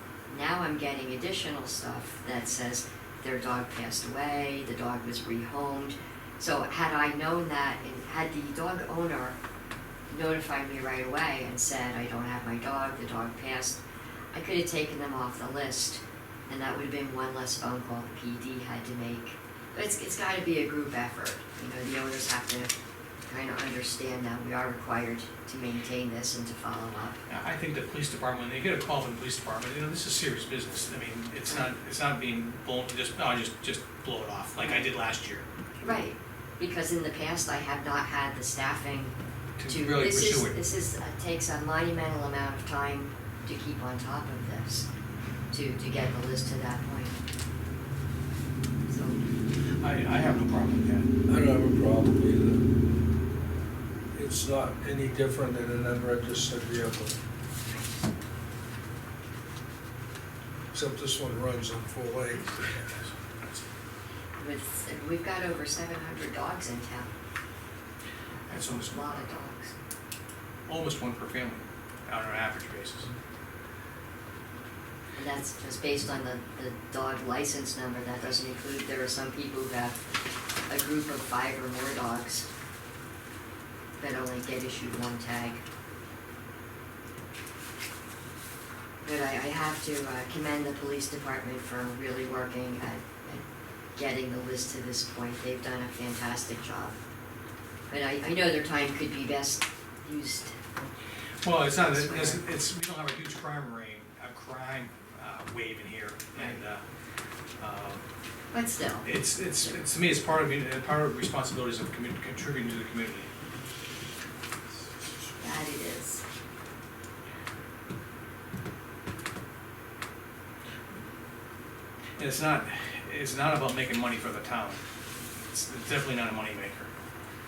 now I'm getting additional stuff that says their dog passed away, the dog was rehomed. So had I known that, and had the dog owner notified me right away and said, I don't have my dog, the dog passed, I could have taken them off the list, and that would have been one less phone call the PD had to make. But it's, it's gotta be a group effort, you know, the owners have to kind of understand that we are required to maintain this and to follow up. I I think the police department, when they get a call from the police department, you know, this is serious business. I mean, it's not, it's not being blown, just, oh, just, just blow it off, like I did last year. Right, because in the past, I have not had the staffing To to, really this is, pursue it. this is, uh, takes a monumental amount of time to keep on top of this, to, to get the list to that point. So, I, I have no problem with that. I don't have a problem either. It's not any different than an unregistered vehicle. Except this one runs on four legs. with, we've got over seven hundred dogs in town, That's a almost, lot of dogs. almost one per family on an average basis. And that's just based on the, the dog license number, that doesn't include, there are some people who have a group of five or more dogs that only get issued one tag. But I, I have to uh, commend the police department for really working at, at getting the list to this point, they've done a fantastic job. But I, I know their time could be best used Well, it's not, That's it's, right. it's, we don't have a huge crime reign, a crime uh, wave in here, and, uh, um, But still, it's, it's, it's, to me, it's part of, uh, part of responsibilities of commu- contributing to the community. that it is. And it's not, it's not about making money for the town, it's it's definitely not a moneymaker.